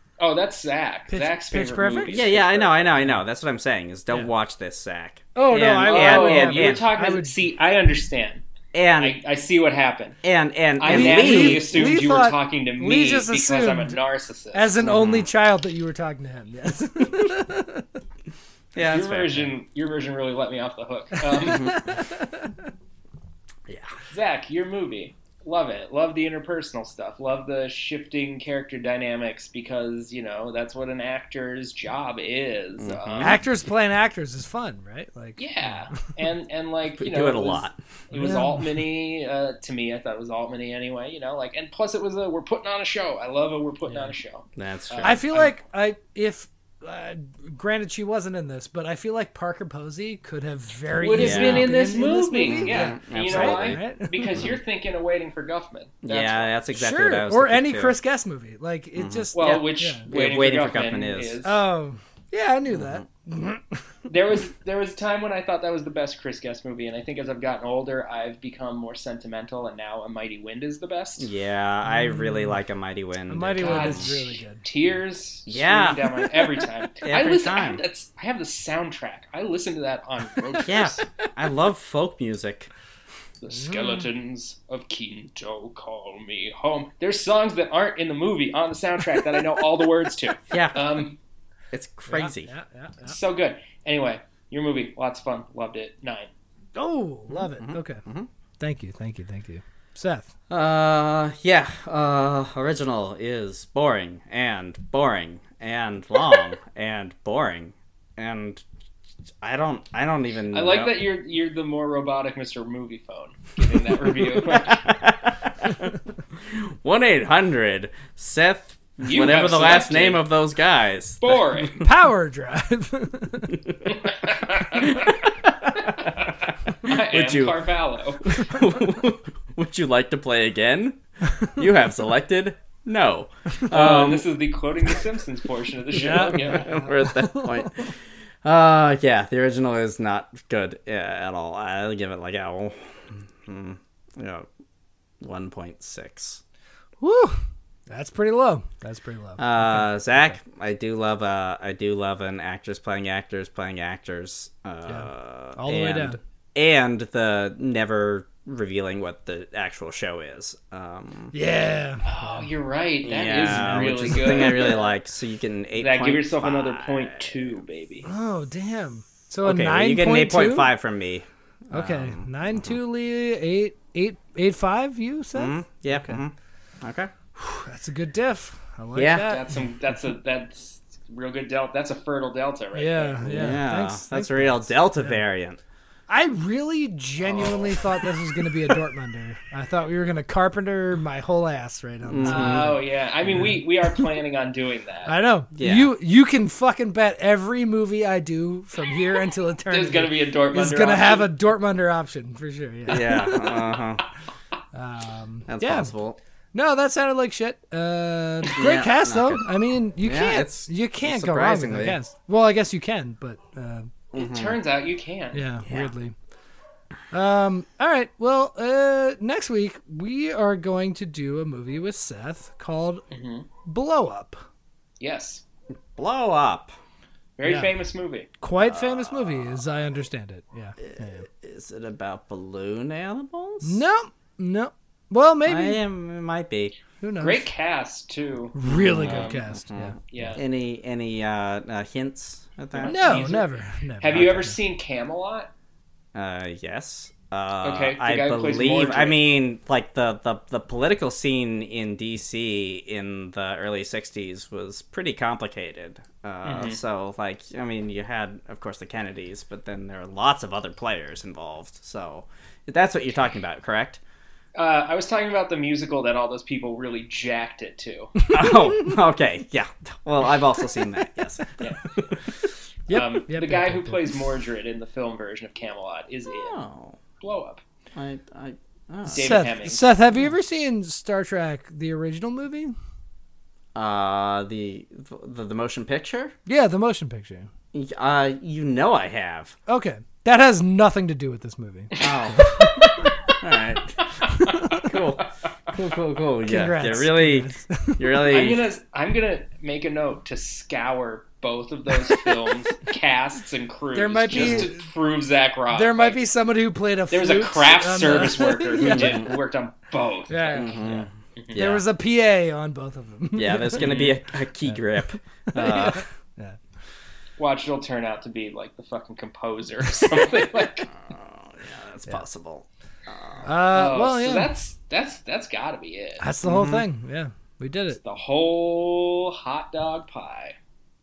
Oh, that's Zach. Pitch- Zach's Pitch favorite Perfect? movie. is Yeah, Pitch yeah, I Perfect. know, I know, I know. That's what I'm saying is don't Yeah. watch this, Zach. Oh, no, And- I and- oh, oh, and- you were and- talking. I would- see, I understand. And I, I see what happened. and and I and naturally Lee- Lee, assumed Lee you thought- were talking to me Lee just because I'm a assumed. narcissist. As Mm-hmm. an only child that you were talking to him, yes. yeah, your that's fair. version, your version really let me off the hook. Um, Yeah. Zach, your movie, love it. Love the interpersonal stuff. Love the shifting character dynamics because you know that's what an actor's job is. Mm-hmm. Um, actors playing actors is fun, right? Like, yeah, and and like you know do it a was- lot. It was Yeah. Altmany uh, to me. I thought it was Altmany anyway. You know, like and plus it was a we're putting on a show. I love a we're putting on a show. That's true. I Um, feel like I if. Uh, granted, she wasn't in this, but I feel like Parker Posey could have very Would have easily been in this movie. Yeah, Yeah, you know absolutely. why? Right? Because you're thinking of waiting for Guffman. That's yeah, why. that's exactly sure, what I was or thinking, any too. Chris Guest movie. Like Mm-hmm. it just Well, yeah, which yeah. waiting, Waiting for, for Guffman, Guffman is. is. Oh, yeah, I knew that. Mm-hmm. There was there was a time when I thought that was the best Chris Guest movie, and I think as I've gotten older, I've become more sentimental, and now A Mighty Wind is the best. Yeah, I really like a mighty wind. A Mighty Mm. God, Wind is really good. Tears, Yeah. streaming down my every time. I Every listen, I time. have, that's, I have the soundtrack. I listen to that on road trips. Yeah, I love folk music. The skeletons of Quinto call me home. There's songs that aren't in the movie on the soundtrack that I know all the words to. Yeah, Um, it's crazy. Yeah, yeah, yeah. so good. Anyway, your movie, lots of fun. Loved it. Nine. Oh, love Mm-hmm. it. Okay. Thank you, thank you, thank you, Seth. Uh, yeah. Uh, original is boring and boring and long and boring and I don't. I don't even. I like know. that you're you're the more robotic Mr. Movie Phone giving that review. One eight hundred Seth. You whatever have the last selected- name of those guys. Boring. Power Drive. I am Would you- Um, Carvalho. Would you like to play again? You have selected no. Uh, Um, this is the quoting the Simpsons portion of the show. Yeah. we're at that point. Uh, yeah, the original is not good uh, at all. I'll give it like ow, mm, you know, one point six. Woo, that's pretty low. That's pretty low. Uh, Zach, I do love uh, I do love an actress playing actors playing actors. Uh, All the way and- down. and the never revealing what the actual show is. Um, yeah, Oh, you're right. That is yeah, really which is good. the thing I really like. So you get an eight. Zach, give yourself another point two, baby. Oh damn. So Okay, a well, nine you get an eight point five Um, mm-hmm. from me. Okay, nine two Lee eight eight eight five. You Seth. Yep. Okay. Mm-hmm. okay. That's a good diff. I like Yeah. that. That's some. That's a. That's real good delta. That's a fertile delta, right? Yeah, yeah. Yeah, Thanks. that's thanks. a real Delta variant. I really Oh. genuinely thought this was going to be a Dortmunder. I thought we were going to carpenter my whole ass right on this. There. Mm-hmm. Oh yeah. I mean, we we are planning on doing that. I know. Yeah. You you can fucking bet every movie I do from here until eternity There's gonna be a Dortmund. is going to have a Dortmunder option for sure. Yeah. Yeah, uh-huh. that's Um, yeah. possible. No, that sounded like shit. Uh, great Yeah, cast not though. I mean, you Yeah, can't it's- you can't it's go wrong with the surprisingly- cast. Well, I guess you can, but uh, Mm-hmm. It turns out you can. Yeah, weirdly. Um, all right. Well, uh, next week we are going to do a movie with Seth called Mm-hmm. Blow Up. Yes. Blow up. Very Yeah. famous movie. Quite famous movie, as I understand it. Yeah. Uh, yeah. Is it about balloon animals? No, no. Well, I maybe. am. It might be. Who knows? Great Um, cast too. Really good cast. Yeah. Yeah. Any any uh, uh hints at that? No, Teaser. never, never. uh, Have you ever seen Camelot? Uh, yes. Uh, Okay, the I guy who plays believe. I Mordred. mean, like the, the the political scene in D.C. in the early '60s was pretty complicated. Uh, Mm-hmm. So, like, I mean, you had, of course, the Kennedys, but then there are lots of other players involved. So, that's what you're talking about, correct? Uh, I was talking about the musical that all those people really jacked it to. oh, okay, yeah. Well, I've also seen that. Yes. Yep, Um, yep, the yep, guy yep, who yep. plays Mordred in the film version of Camelot is in Oh, Blow Up. I, I. Oh. David Seth, Hemmings. Seth, have you ever seen Star Trek, the original movie? Uh, the, the the motion picture. Yeah, the motion picture. Uh, you know I have. Okay. That has nothing to do with this movie. Oh. All right. cool. Cool, cool, cool. Yeah. Congrats. You're really, you're really. I'm gonna I'm gonna make a note to scour both of those films, casts and crews. There might be- just to prove Zach Ross. There might Like, be somebody who played a There was a flute craft on the- service worker who yeah. did who worked on both. Yeah. Mm-hmm. yeah. There was a PA on both of them. yeah, there's gonna be a, a key grip. Uh, Watch it'll turn out to be like the fucking composer or something like. Oh, that's possible. Uh, Oh, well, yeah. so that's... that's that's that's got to be it. the whole Mm-hmm. thing. Yeah. We did it. The whole hot dog pie.